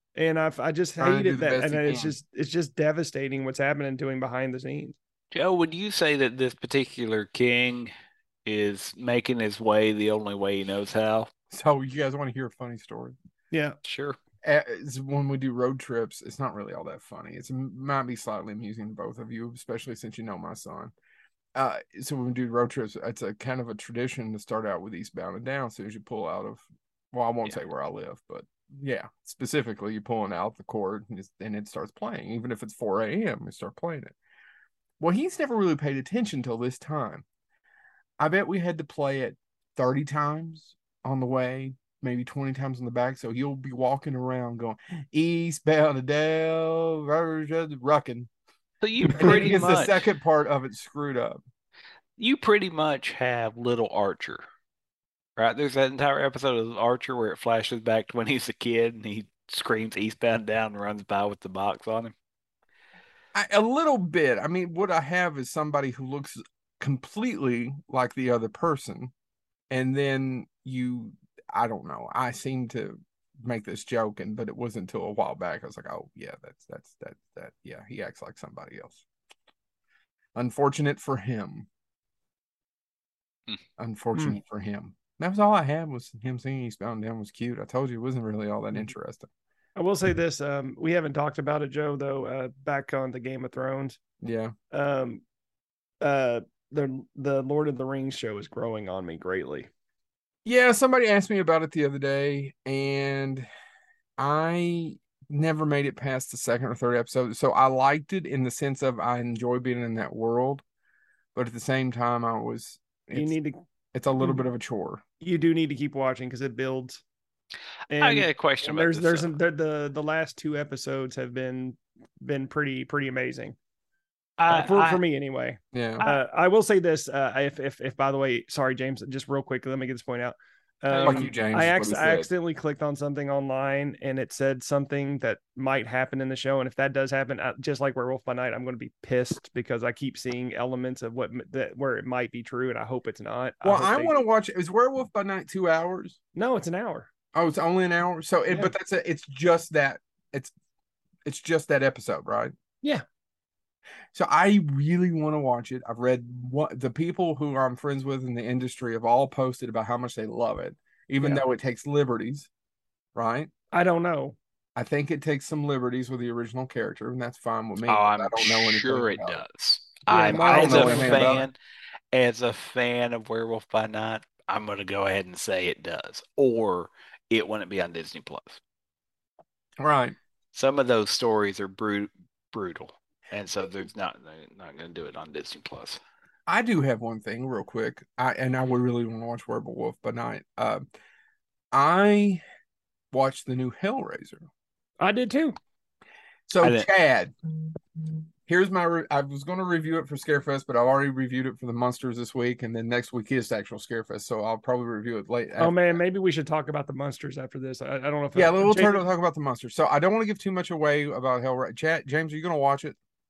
and I've, I just Trying to do hated the that, best and he it's can. just it's just devastating what's happening to him behind the scenes. Joe, would you say that this particular king is making his way the only way he knows how? So you guys want to hear a funny story? Yeah, Sure. Uh, it's when we do road trips, it's not really all that funny. It's might be slightly amusing to both of you, especially since you know my son. Uh, so when we do road trips, it's a kind of a tradition to start out with Eastbound and Down. As soon as you pull out of, well, I won't Yeah. say where I live, but yeah, specifically you're pulling out the chord and, it's, and it starts playing. Even if it's 4 a.m., we start playing it. Well, he's never really paid attention till this time. I bet we had to play it 30 times on the way, maybe 20 times on the back. So you'll be walking around going eastbound Adele, rocking. So you And then pretty he gets the much- second part of it screwed up. you pretty much have little Archer, right? There's that entire episode of Archer where it flashes back to when he's a kid and he screams eastbound down and runs by with the box on him. I, a little bit. I mean, what I have is somebody who looks completely like the other person, and then you, I don't know. I seem to make this joke, and but it wasn't until a while back I was like, oh yeah, that's that's that that yeah, he acts like somebody else. Unfortunate for him. Hmm. Unfortunate for him. That was all I had was him singing Eastbound and Down was cute. I told you it wasn't really all that Mhm. interesting. I will say this: um, we haven't talked about it, Joe. Though uh, back on the Game of Thrones, Yeah. um, uh, the the Lord of the Rings show is growing on me greatly. Yeah, somebody asked me about it the other day, and I never made it past the second or third episode. So I liked it in the sense of I enjoy being in that world, but at the same time, I was it's, you need Mm-hmm. to it's a little bit of a chore. you do need to keep watching because it builds. And, I got a question and about there's this, there's though. some, the, the the last two episodes have been been pretty pretty amazing. Uh, I, for, I- for me anyway. Yeah. Uh, I will say this. Uh, if, if, if, by the way, sorry, James, just real quick, let me get this point out. Hey, Fuck um, you, James. I, is what acc- he I said. accidentally clicked on something online and it said something that might happen in the show. And if that does happen, I, just like Werewolf by Night, I'm going to be pissed because I keep seeing elements of what m- that where it might be true, and I hope it's not. well, hope I they- want to watch. Is Werewolf by Night two hours? No, it's an hour. Oh, it's only an hour. So, it, Yeah. but that's it. It's just that. It's it's just that episode, right? Yeah. So I really want to watch it. I've read what the people who I'm friends with in the industry have all posted about how much they love it, even Yeah. though it takes liberties, right? I don't know. I think it takes some liberties with the original character, and that's fine with me. oh, I I'm don't know anything sure it about does. Yeah, I'm I don't as know a anything about fan, as a fan of Werewolf by Night, I'm gonna go ahead and say it does, or it wouldn't be on Disney Plus. Right. Some of those stories are brut- brutal, and so there's not they're not gonna do it on Disney Plus. I do have one thing real quick. I and I would really want to watch Werewolf by Night. Um, I watched the new Hellraiser. I did too. I So didn't- Chad, here's my. Re- I was going to review it for Scarefest, but I've already reviewed it for the Monsters this week, and then next week is the actual Scarefest, so I'll probably review it late. Oh after man, that. maybe we should talk about the monsters after this. I, I don't know if uh, yeah, I, we'll Jason- turn to talk about the monsters. So I don't want to give too much away about Hellraiser. Chad, James, are you going to watch it?